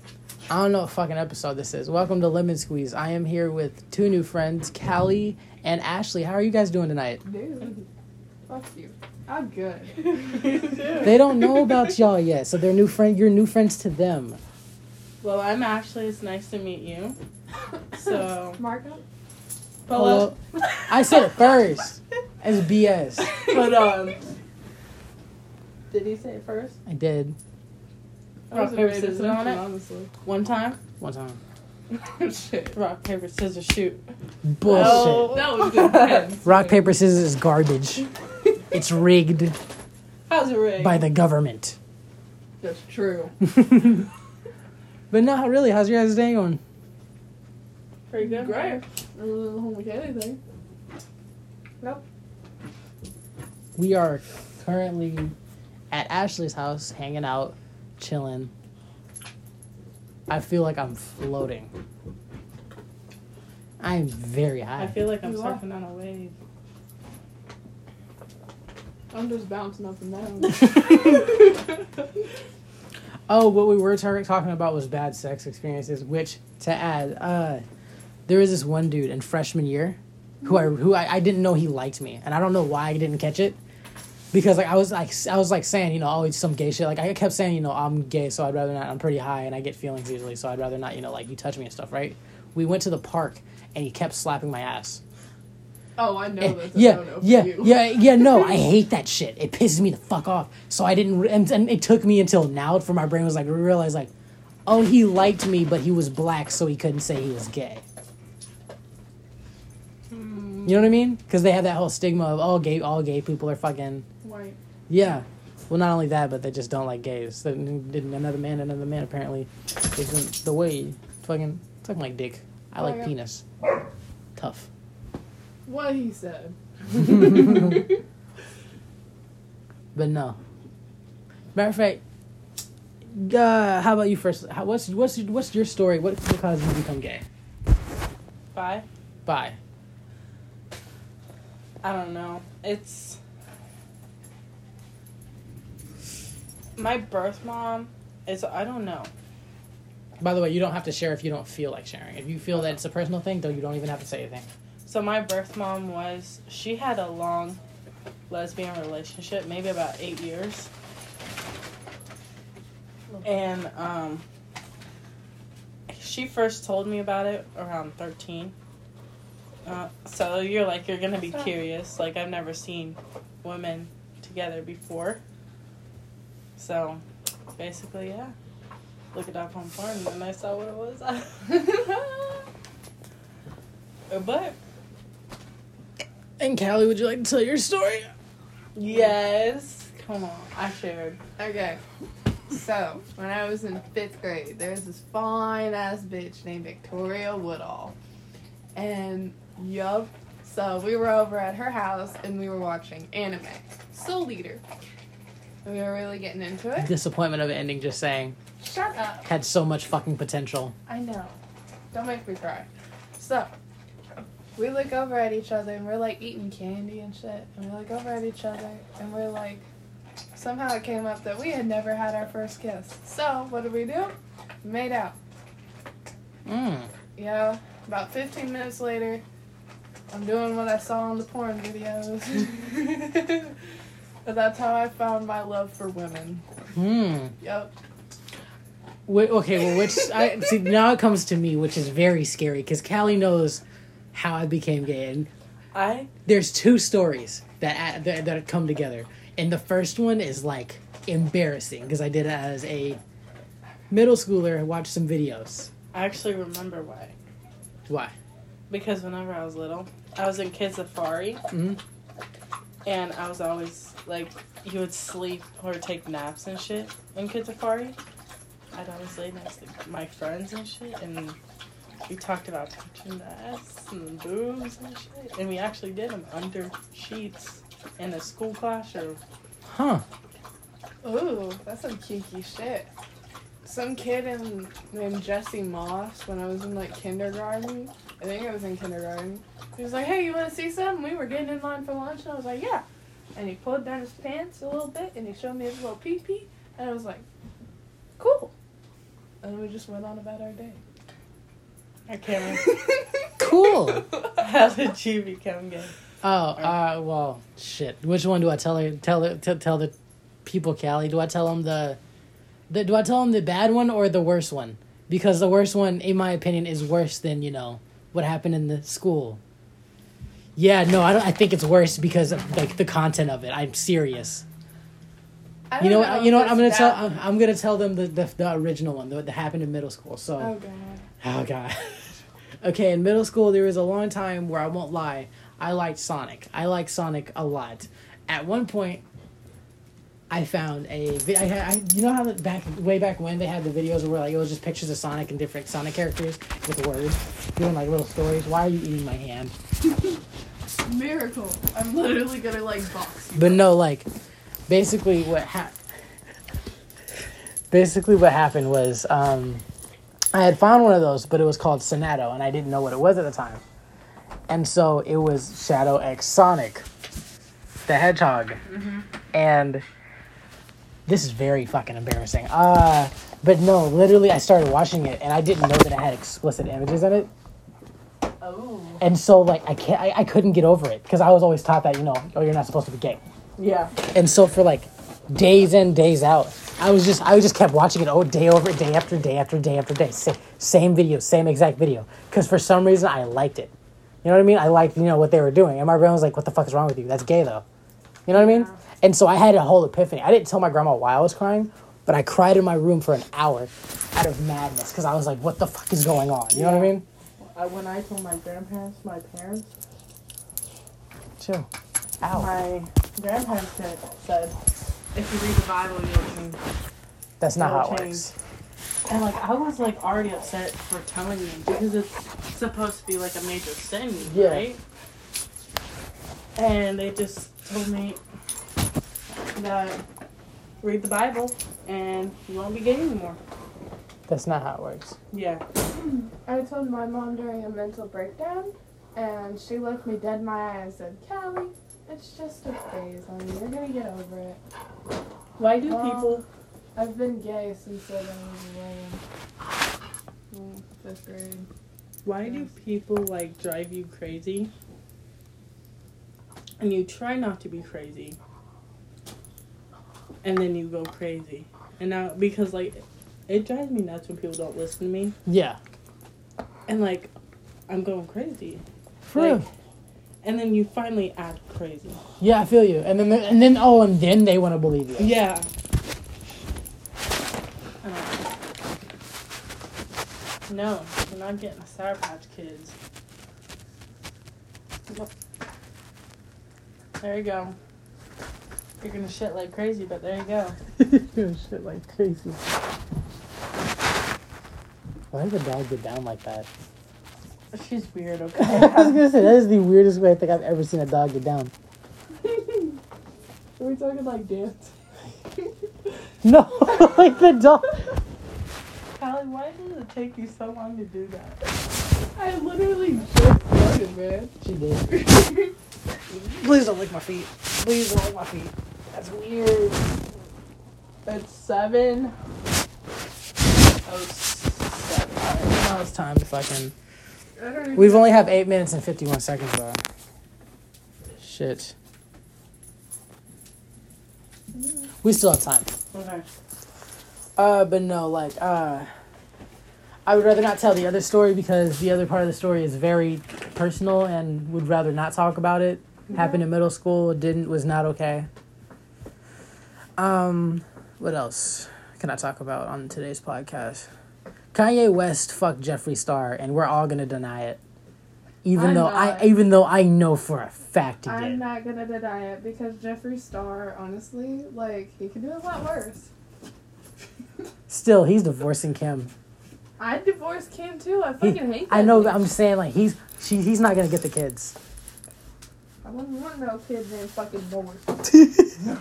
I don't know what fucking episode this is. Welcome to Lemon Squeeze. I am here with two new friends, Callie and Ashley. How are you guys doing tonight? Dude, fuck you. I'm good. They don't know about y'all yet, so they're new friend. You're new friends to them. Well, I'm Ashley. It's nice to meet you. So, Marco? but, uh, I said it first. It's BS. but um, did he say it first? I did Rock paper scissors on it. honestly. One time. one time. Oh, Shit. Rock paper scissors shoot. Bullshit. Oh. That was intense. Rock paper scissors is garbage. it's rigged How's it rigged? by the government. That's true. but no, really. How's your guys' day going? Pretty good. Great. I really don't like anything. we are currently at Ashley's house, hanging out, chilling. I feel like I'm floating. I am very high. I feel like I'm You are. surfing on a wave. I'm just bouncing up and down. oh, what we were tar- talking about was bad sex experiences. Which to add, uh, there was this one dude in freshman year who I who I, I didn't know he liked me, and I don't know why I didn't catch it. Because like I was like s- I was like saying you know always some gay shit like I kept saying you know I'm gay so I'd rather not I'm pretty high and I get feelings easily so I'd rather not you know like you touch me and stuff right we went to the park and he kept slapping my ass oh, I know this. yeah, I don't know yeah, you. yeah, yeah. No, I hate that shit. It pisses me the fuck off. So I didn't, re- and, and it took me until now for my brain was like to realize like, oh, he liked me, but he was black, so he couldn't say he was gay. Hmm. You know what I mean? Because they have that whole stigma of all gay, all gay people are fucking White. yeah. Well, not only that, but they just don't like gays. They didn't another man, another man apparently isn't the way. Fucking, it's like my dick. I Oh, like yeah. penis. Tough. What he said. But no. Matter of fact, uh, how about you first? How, what's what's what's your story? What, what caused you to become gay? Bye. Bye. I don't know. It's my birth mom is I don't know. By the way, you don't have to share if you don't feel like sharing. If you feel that it's a personal thing, though, you don't even have to say anything. So my birth mom was she had a long lesbian relationship, maybe about eight years. And um she first told me about it around thirteen. Uh, so you're like you're gonna be curious. Like I've never seen women together before. So basically yeah. Look it up on porn and then I saw what it was. but And Callie, would you like to tell your story? Yes. Come on. I shared. Okay. So, when I was in fifth grade, there was this fine ass bitch named Victoria Woodall. And, yup. So, we were over at her house and we were watching anime. Soul Leader. And we were really getting into it. Disappointment of ending just saying Shut up. had so much fucking potential. I know. Don't make me cry. So, we look over at each other and we're like eating candy and shit. And we look over at each other and we're like, somehow it came up that we had never had our first kiss. So, what did we do? Made out. Mm. Yeah, about 15 minutes later, I'm doing what I saw in the porn videos. but that's how I found my love for women. Mm. Yep. Wait, okay, well, which I see now it comes to me, which is very scary because Callie knows how I became gay, and I there's two stories that that, that come together, and the first one is like embarrassing because I did it as a middle schooler. I watched some videos. actually remember why. Why? Because whenever I was little, I was in Kids Safari Mhm. and I was always like, you would sleep or take naps and shit in Kids Safari. I'd always lay next to my friends and shit, and we talked about touching the ass and the boobs and shit, and we actually did them under sheets in a school classroom. Huh? Ooh, that's some kinky shit. Some kid in, named Jesse Moss, when I was in like kindergarten, I think I was in kindergarten, he was like, hey, you want to see something? We were getting in line for lunch, and I was like, yeah. And he pulled down his pants a little bit, and he showed me his little pee pee, and I was like, and we just went on about our day. I can't Cool. remember. How did you become gay? Oh, uh, well, shit. Which one do I tell her? Tell her, t- tell the people, Callie. Do I tell them the, the? Do I tell them the bad one or the worst one? Because the worst one, in my opinion, is worse than you know what happened in the school. Yeah, no, I don't. I think it's worse because of, like the content of it. I'm serious. I You know, don't what? You know what? if I'm gonna it's tell. that- I'm, I'm gonna tell them the, the the original one that happened in middle school. So. Oh god. Oh god. okay, in middle school there was a long time where I won't lie, I liked Sonic. I liked Sonic a lot. At one point I found a vi- I had I, you know how that back way back when they had the videos where like it was just pictures of Sonic and different Sonic characters with words doing like little stories. Why are you eating my hand? Miracle. I'm literally gonna like box you. But no, like, basically what hap basically what happened was um, I had found one of those, but it was called Sonato, and I didn't know what it was at the time, and so it was Shadow X Sonic, the Hedgehog, and this is very fucking embarrassing. Uh, but no, literally, I started watching it, and I didn't know that it had explicit images in it Oh. and so like I can't I, I couldn't get over it because I was always taught that you know oh you're not supposed to be gay Yeah. and so for like days in days out I was just I just kept watching it oh day over day after day after day after day same, same video same exact video because for some reason I liked it you know what I mean I liked you know what they were doing and my grandma was like what the fuck is wrong with you that's gay though you know what I mean and so I had a whole epiphany I didn't tell my grandma why I was crying but I cried in my room for an hour out of madness because I was like what the fuck is going on you know what I mean I, when I told my grandparents, my parents, chill ow my grandparents said, said, if you read the Bible, you'll change. that's not how it Change. works. And like I was like already upset for telling you because it's supposed to be like a major sin, Yeah. right? And they just told me that read the Bible and you won't be gay anymore. That's not how it works. Yeah. I told my mom during a mental breakdown, and she looked me dead in my eye and said, Callie, it's just a phase, honey. You're gonna get over it. Why do Well, people? I've been gay since I was in mm, fifth grade. Why do people like drive you crazy? And you try not to be crazy. And then you go crazy. And now because like it drives me nuts when people don't listen to me. Yeah. and like I'm going crazy. For Like, real. and then you finally act crazy. Yeah, I feel you. And then, and then, oh, and then they want to believe you. Yeah. I don't know. Um, No, we're not getting a Sour Patch Kids. Nope. There you go. You're gonna shit like crazy, but there you go. Shit like crazy. Why did the dog get down like that? She's weird, I was okay? gonna say that is the weirdest way I think I've ever seen a dog get down. Are we talking like dance? No, like the dog. Callie, why does it take you so long to do that? I literally just started, man. She did. Please don't lick my feet. Please don't lick my feet. That's weird. It's seven. Oh, seven. Now it's time to fucking. I don't even We've only have eight minutes and fifty-one seconds left. Shit. We still have time. Okay. Uh, but no, like, uh, I would rather not tell the other story because the other part of the story is very personal and would rather not talk about it. Mm-hmm. Happened in middle school, didn't, was not okay. Um, what else can I talk about on today's podcast? Kanye West fucked Jeffree Star, and we're all gonna deny it. Even I'm though not. I, even though I know for a fact he I'm did. not gonna deny it because Jeffree Star, honestly, like he could do a lot worse. Still, he's divorcing Kim. I divorced Kim too. I He- fucking hate. That I know. bitch. but I'm saying like he's she, he's not gonna get the kids. I wouldn't want no kid named fucking Boris.